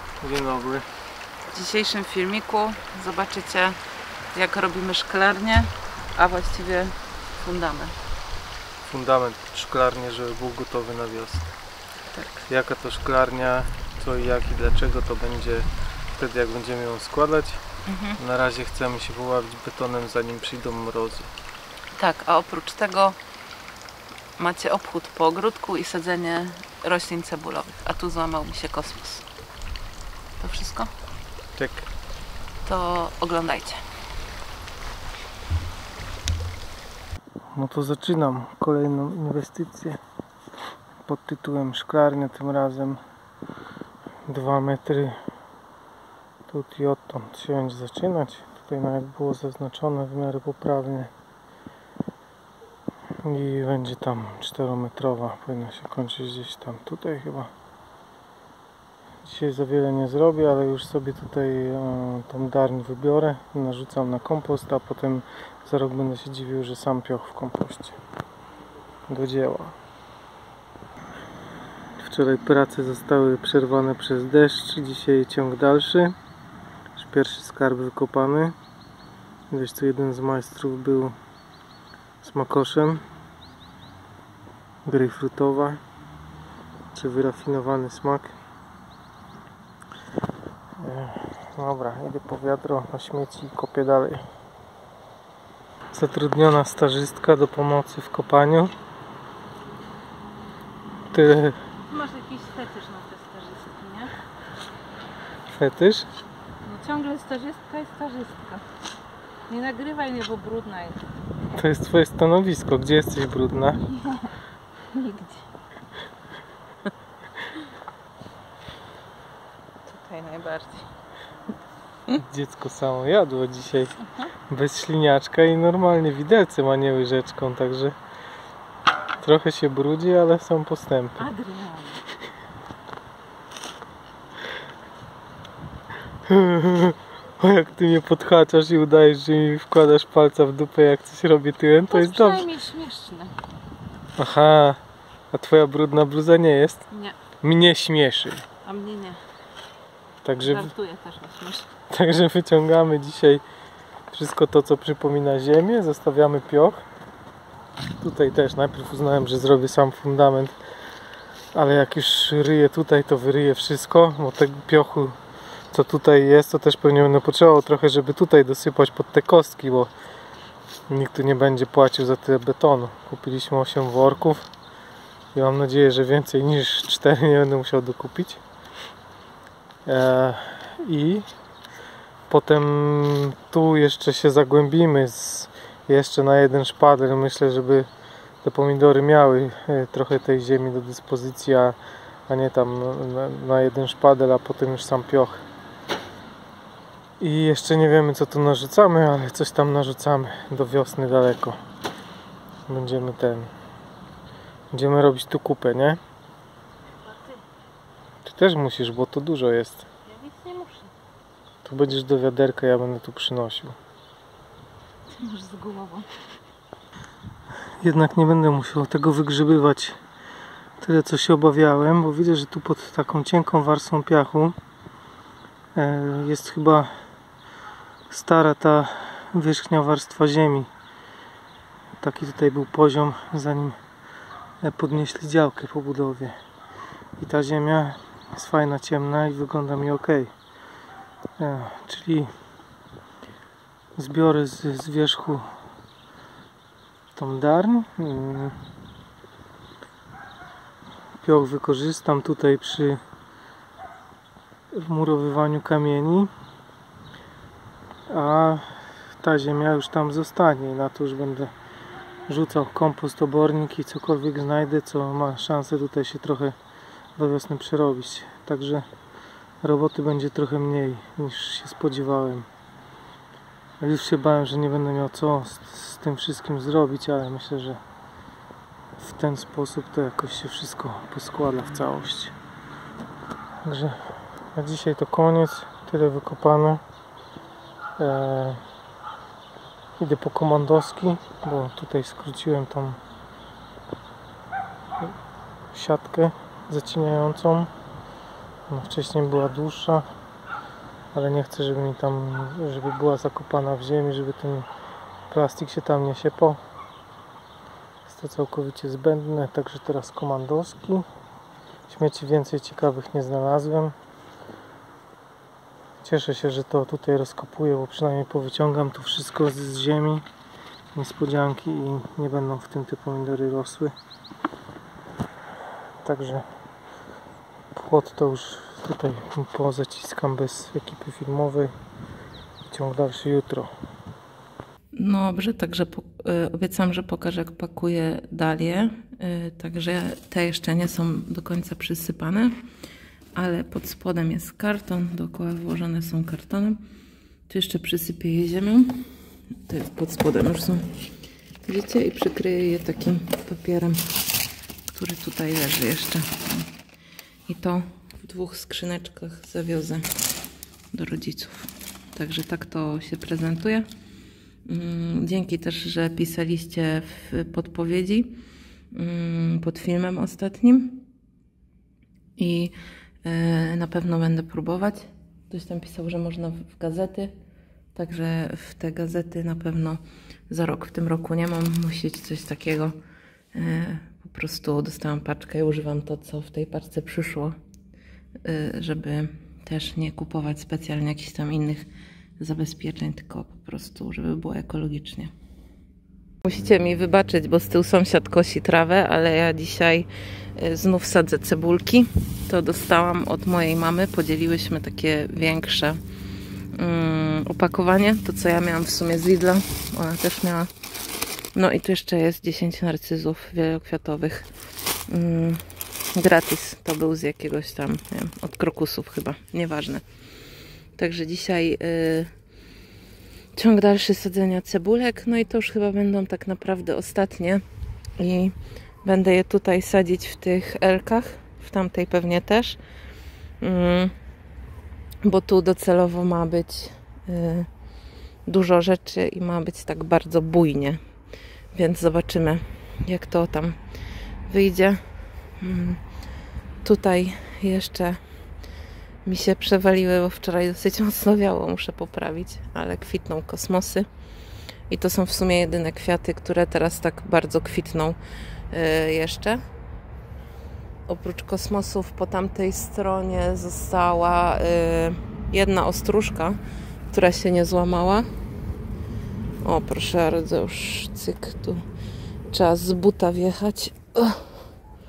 Dzień dobry. W dzisiejszym filmiku zobaczycie jak robimy szklarnię, a właściwie fundament. Fundament pod szklarnię, żeby był gotowy na wiosnę. Tak. Jaka to szklarnia, co i jak i dlaczego to będzie wtedy jak będziemy ją składać. Mhm. Na razie chcemy się poławić betonem zanim przyjdą mrozy. Tak, a oprócz tego macie obchód po ogródku i sadzenie roślin cebulowych. A tu złamał mi się kosmos. To wszystko? Tak. To oglądajcie. No to zaczynam kolejną inwestycję pod tytułem szklarnia tym razem 2 metry tu i odtąd się będzie zaczynać tutaj nawet było zaznaczone w miarę poprawnie i będzie tam 4 metrowa powinna się kończyć gdzieś tam tutaj chyba dzisiaj za wiele nie zrobię ale już sobie tutaj e, tą darń wybiorę narzucam na kompost a potem za rok będę się dziwił, że sam pioch w kompoście. Do dzieła. Wczoraj prace zostały przerwane przez deszcz, dzisiaj ciąg dalszy. Już pierwszy skarb wykopany. Widać tu jeden z majstrów był z makoszem. Grejpfrutowa. Czy wyrafinowany smak. Dobra, idę po wiadro na śmieci i kopię dalej zatrudniona stażystka do pomocy w kopaniu. Tyle Masz jakiś fetysz na te stażystki, nie? fetysz. No ciągle stażystka i stażystka. Nie nagrywaj mnie, bo brudna jest. To jest twoje stanowisko. Gdzie jesteś brudna? Nigdzie. Tutaj najbardziej. Dziecko samo jadło dzisiaj. Bez śliniaczka i normalnie widelcem, a nie łyżeczką, także trochę się brudzi, ale są postępy. Adrian. O jak ty mnie podhaczasz i udajesz, że mi wkładasz palca w dupę jak coś robię tyłem, to jest dobrze. przynajmniej śmieszne. Aha, a twoja brudna bluza nie jest? Nie, Mnie śmieszy. a mnie nie. Także Żartuję też na śmieszne. Także wyciągamy dzisiaj wszystko to, co przypomina ziemię, zostawiamy pioch. Tutaj też najpierw uznałem, że zrobię sam fundament, ale jak już ryję tutaj, to wyryję wszystko, bo tego piochu, co tutaj jest, to też pewnie będę potrzebował trochę, żeby tutaj dosypać pod te kostki, bo nikt tu nie będzie płacił za tyle betonu. Kupiliśmy 8 worków i mam nadzieję, że więcej niż 4 nie będę musiał dokupić. Eee, I Potem tu jeszcze się zagłębimy z, jeszcze na jeden szpadel. Myślę, żeby te pomidory miały e, trochę tej ziemi do dyspozycji, a, a nie tam na, na jeden szpadel, a potem już sam pioch. I jeszcze nie wiemy co tu narzucamy, ale coś tam narzucamy do wiosny daleko. Będziemy ten. Będziemy robić tu kupę, nie? Ty też musisz, bo to dużo jest. Ja nic nie muszę. Tu będziesz do wiaderka, ja będę tu przynosił. Ty masz z głową. Jednak nie będę musiał tego wygrzebywać tyle co się obawiałem, bo widzę, że tu pod taką cienką warstwą piachu e, jest chyba stara ta wierzchnia warstwa ziemi. Taki tutaj był poziom zanim e, podnieśli działkę po budowie. I ta ziemia jest fajna, ciemna i wygląda mi ok. Czyli zbiorę z, z wierzchu tą darń. Mm. Pioch wykorzystam tutaj przy wmurowywaniu kamieni, a ta ziemia już tam zostanie na to już będę rzucał kompost, obornik i cokolwiek znajdę, co ma szansę tutaj się trochę do wiosny przerobić. Także roboty będzie trochę mniej niż się spodziewałem. Już się bałem, że nie będę miał co z, z tym wszystkim zrobić, ale myślę, że w ten sposób to jakoś się wszystko poskłada w całość. Także na dzisiaj to koniec. Tyle wykopane. Eee, idę po komandowski, bo tutaj skróciłem tą siatkę zacieniającą. No, wcześniej była dłuższa, ale nie chcę, żeby mi tam, żeby była zakopana w ziemi, żeby ten plastik się tam nie siepał. Jest to całkowicie zbędne, także teraz komandowski. Śmieci więcej ciekawych nie znalazłem. Cieszę się, że to tutaj rozkopuję, bo przynajmniej powyciągam tu wszystko z, z ziemi. Niespodzianki i nie będą w tym te pomidory rosły. Także płot to już tutaj pozaciskam bez ekipy filmowej. Ciąg dalszy jutro. No dobrze, także y, obiecam, że pokażę jak pakuję dalię. Y, także te jeszcze nie są do końca przysypane, ale pod spodem jest karton, dookoła włożone są kartonem. Tu jeszcze przysypię je ziemią. To jest pod spodem już są. Widzicie? I przykryję je takim papierem, który tutaj leży jeszcze. I to w dwóch skrzyneczkach zawiozę do rodziców. Także tak to się prezentuje. Mm, Dzięki też, że pisaliście w podpowiedzi mm, pod filmem ostatnim. I e, na pewno będę próbować. Ktoś tam pisał, że można w gazety. Także w te gazety na pewno za rok, w tym roku nie mam. Musi coś takiego. Po prostu dostałam paczkę i używam to, co w tej paczce przyszło, e, żeby też nie kupować specjalnie jakichś tam innych zabezpieczeń, tylko po prostu, żeby było ekologicznie. Musicie mi wybaczyć, bo z tyłu sąsiad kosi trawę, ale ja dzisiaj y, znów sadzę cebulki. To dostałam od mojej mamy. Podzieliłyśmy takie większe mm, opakowanie. To, co ja miałam w sumie z Lidla. Ona też miała. No i tu jeszcze jest 10 narcyzów wielokwiatowych. Mm, gratis. To był z jakiegoś tam, nie wiem, od krokusów chyba. Nieważne. Także dzisiaj y, ciąg dalszy sadzenia cebulek. No i to już chyba będą tak naprawdę ostatnie. I będę je tutaj sadzić w tych elkach. W tamtej pewnie też. Mm, bo tu docelowo ma być y, dużo rzeczy i ma być tak bardzo bujnie. Więc zobaczymy, jak to tam wyjdzie. Mm, tutaj jeszcze mi się przewaliły, bo wczoraj dosyć mocno wiało, muszę poprawić, ale kwitną kosmosy. I to są w sumie jedyne kwiaty, które teraz tak bardzo kwitną yy, jeszcze. Oprócz kosmosów po tamtej stronie została yy, jedna ostróżka, która się nie złamała. O, proszę bardzo, już cyk, tu trzeba z buta wjechać.